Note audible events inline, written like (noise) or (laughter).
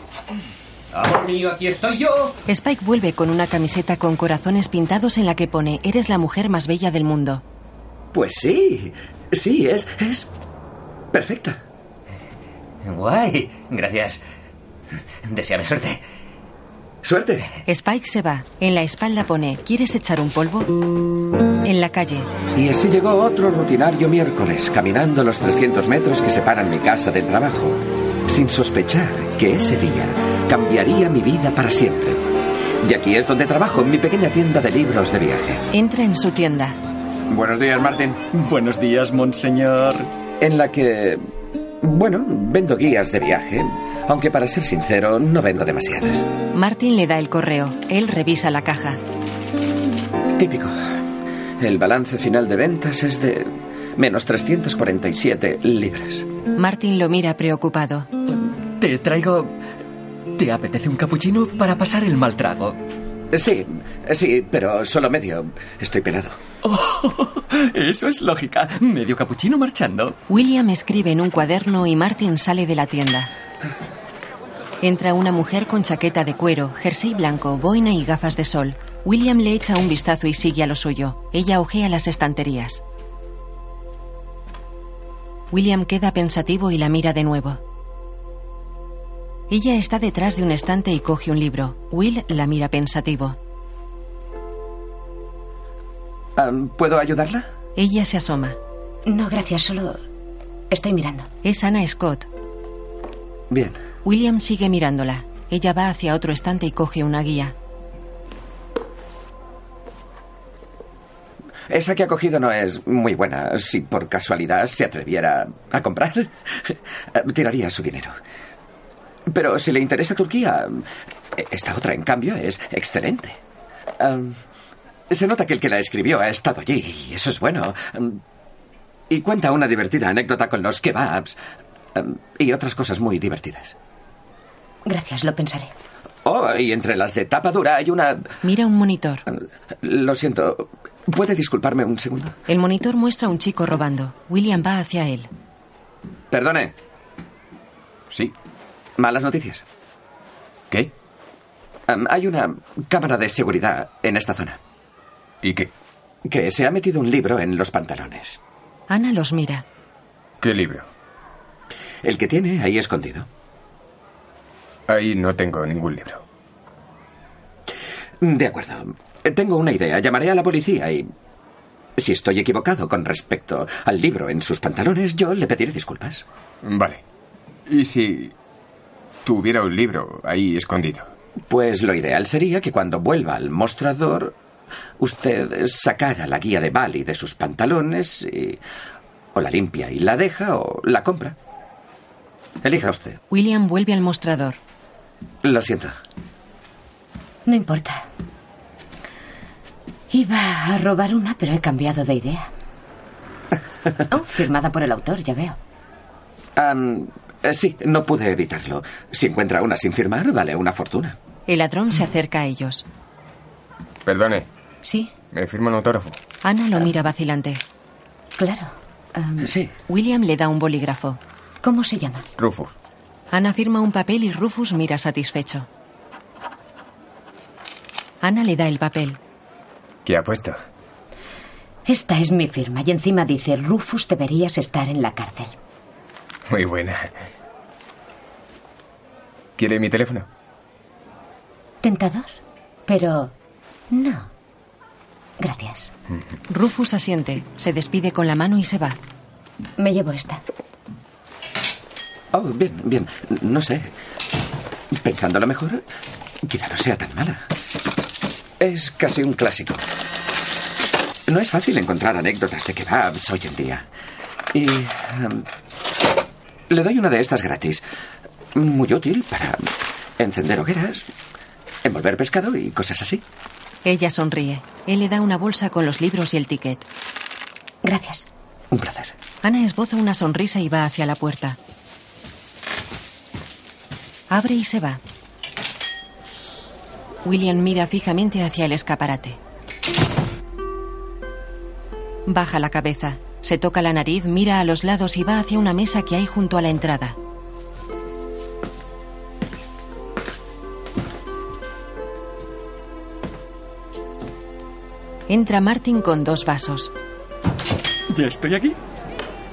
Amor mío, aquí estoy yo. Spike vuelve con una camiseta con corazones pintados en la que pone Eres la mujer más bella del mundo. Pues sí. Sí, es. es. perfecta. Guay. Gracias. Deseame suerte. Suerte. Spike se va. En la espalda pone ¿Quieres echar un polvo? En la calle. Y así llegó otro rutinario miércoles, caminando los 300 metros que separan mi casa del trabajo, sin sospechar que ese día cambiaría mi vida para siempre. Y aquí es donde trabajo, en mi pequeña tienda de libros de viaje. Entra en su tienda. Buenos días, Martin. Buenos días, monseñor. En la que... Bueno, vendo guías de viaje, aunque para ser sincero, no vendo demasiadas. Martin le da el correo. Él revisa la caja. Típico. El balance final de ventas es de menos 347 libras. Martin lo mira preocupado. Te traigo... ¿Te apetece un capuchino para pasar el mal trago? Sí, sí, pero solo medio. Estoy pelado. Oh, Eso es lógica. Medio capuchino marchando. William escribe en un cuaderno y Martin sale de la tienda. Entra una mujer con chaqueta de cuero, jersey blanco, boina y gafas de sol. William le echa un vistazo y sigue a lo suyo. Ella ojea las estanterías. William queda pensativo y la mira de nuevo. Ella está detrás de un estante y coge un libro. Will la mira pensativo. Ah, ¿Puedo ayudarla? Ella se asoma. No, gracias, solo estoy mirando. Es Anna Scott. Bien. William sigue mirándola. Ella va hacia otro estante y coge una guía. Esa que ha cogido no es muy buena. Si por casualidad se atreviera a comprar, (laughs) tiraría su dinero. Pero si le interesa Turquía, esta otra, en cambio, es excelente. Am, se nota que el que la escribió ha estado allí, y eso es bueno. Am, y cuenta una divertida anécdota con los kebabs am, y otras cosas muy divertidas. Gracias, lo pensaré. Oh, y entre las de tapa dura hay una... Mira un monitor. Lo siento, ¿puede disculparme un segundo? El monitor muestra a un chico robando. William va hacia él. Perdone. Sí. Malas noticias. ¿Qué? Am, hay una cámara de seguridad en esta zona. ¿Y qué? Que se ha metido un libro en los pantalones. Ana los mira. ¿Qué libro? El que tiene ahí escondido. Ahí no tengo ningún libro. De acuerdo. Tengo una idea. Llamaré a la policía y... Si estoy equivocado con respecto al libro en sus pantalones, yo le pediré disculpas. Vale. ¿Y si tuviera un libro ahí escondido? Pues lo ideal sería que cuando vuelva al mostrador, usted sacara la guía de Bali de sus pantalones y... o la limpia y la deja o la compra. Elija usted. William vuelve al mostrador. Lo siento. No importa. Iba a robar una, pero he cambiado de (laughs) idea. Oh, firmada por el autor, ya veo. Am, eh, sí, no pude evitarlo. Si encuentra una sin firmar, vale una fortuna. El ladrón se acerca a ellos. Perdone, Sí, ¿me firma un autógrafo? Ana lo mira vacilante. claro. Am, Sí. William le da un bolígrafo. ¿Cómo se llama? Rufus. Ana firma un papel y Rufus mira satisfecho. Ana le da el papel. ¿Qué ha puesto? (laughs) Esta es mi firma y encima dice, Rufus, deberías estar en la cárcel. Muy buena. ¿Quiere mi teléfono? Tentador, pero no. Gracias. Rufus asiente, se despide con la mano y se va. Me llevo esta. Oh, bien, bien. No sé. Pensándolo mejor, quizá no sea tan mala. Es casi un clásico. No es fácil encontrar anécdotas de kebabs hoy en día. Y... em, le doy una de estas gratis. Muy útil para encender hogueras, envolver pescado y cosas así. Ella sonríe. Él le da una bolsa con los libros y el ticket. Gracias. Un placer. Ana esboza una sonrisa y va hacia la puerta. Abre y se va. William mira fijamente hacia el escaparate. Baja la cabeza, se toca la nariz, mira a los lados y va hacia una mesa que hay junto a la entrada. Entra Martin con dos vasos. Ya estoy aquí.